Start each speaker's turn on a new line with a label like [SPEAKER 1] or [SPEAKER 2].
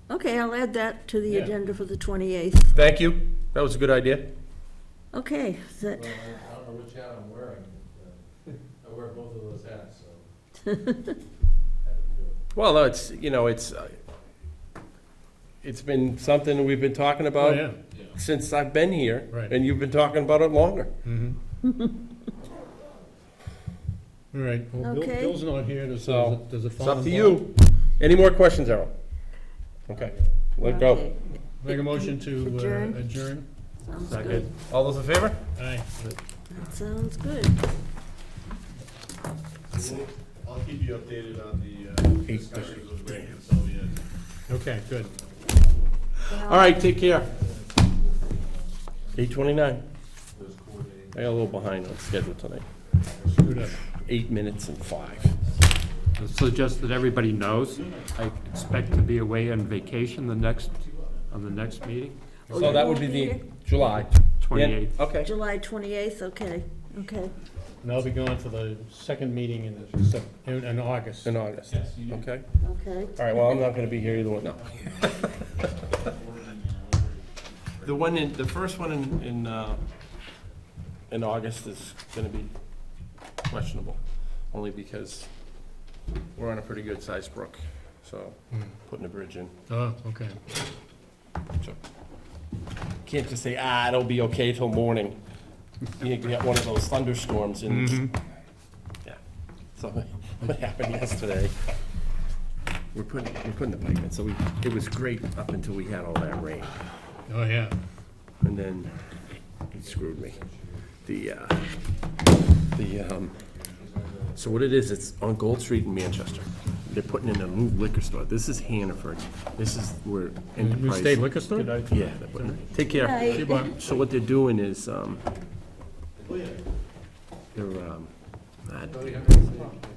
[SPEAKER 1] Okay, I'll add that to the
[SPEAKER 2] Yeah.
[SPEAKER 1] agenda for the 28th.
[SPEAKER 3] thank you. That was a good idea.
[SPEAKER 1] Okay, is that,
[SPEAKER 4] Well, I I don't know which hat I'm wearing. but, uh, I wear both of those hats, so. Happy to do it.
[SPEAKER 3] Well, no, it's, you know, it's, uh, it's been something we've been talking
[SPEAKER 2] Oh,
[SPEAKER 3] about
[SPEAKER 2] yeah,
[SPEAKER 3] since I've been here.
[SPEAKER 2] Right.
[SPEAKER 3] And you've been talking about it longer.
[SPEAKER 2] all right, well, Bill-
[SPEAKER 1] Okay.
[SPEAKER 2] Bill's not here, does,
[SPEAKER 3] So,
[SPEAKER 2] does it- does it
[SPEAKER 3] It's
[SPEAKER 2] fall?
[SPEAKER 3] up to
[SPEAKER 2] in
[SPEAKER 3] you. Any more questions, Errol? Okay, let go.
[SPEAKER 1] okay,
[SPEAKER 2] line? Make a motion to
[SPEAKER 1] Adjourn.
[SPEAKER 2] uh, adjourn?
[SPEAKER 1] sounds good.
[SPEAKER 3] All those in favor?
[SPEAKER 2] Aye.
[SPEAKER 1] That sounds good.
[SPEAKER 5] I'll keep you updated on the uh, discussions with Ray and Sylvia.
[SPEAKER 2] Okay, good.
[SPEAKER 3] All right, take care. Eight twenty-nine. I got a little behind on schedule tonight.
[SPEAKER 2] Screwed up.
[SPEAKER 3] Eight minutes and five.
[SPEAKER 6] So just that everybody knows, I expect to be away on vacation the next, on the next meeting,
[SPEAKER 1] Oh,
[SPEAKER 3] So that would be the July.
[SPEAKER 6] twenty-eighth.
[SPEAKER 3] Okay.
[SPEAKER 1] July 28th, okay, okay.
[SPEAKER 2] And I'll be going for the second meeting in, Sep- in in August.
[SPEAKER 3] In August. Okay.
[SPEAKER 1] Okay.
[SPEAKER 3] All right, well, I'm not gonna be here either one, no. The one in, the first one in, in, uh, in August is gonna be questionable, only because we're on a pretty good sized brook, so putting a bridge in.
[SPEAKER 2] Oh, okay.
[SPEAKER 3] Can't just say, ah, it'll be okay till morning. You get one of those thunderstorms and,
[SPEAKER 2] Mm-hmm.
[SPEAKER 3] yeah. So what happened yesterday? We're putting, we're putting the pipe in, so we, it was great up until we had all that rain.
[SPEAKER 2] Oh, yeah.
[SPEAKER 3] And then it screwed me. The, uh, the, um, so what it is, it's on Gold Street in Manchester. They're putting in a new liquor store. This is Hannaford. This is where
[SPEAKER 2] New
[SPEAKER 3] Enterprise.
[SPEAKER 2] state liquor store?
[SPEAKER 3] Yeah. they're putting it- Take care.
[SPEAKER 1] Bye.
[SPEAKER 3] So what they're doing is, um, they're, um, I-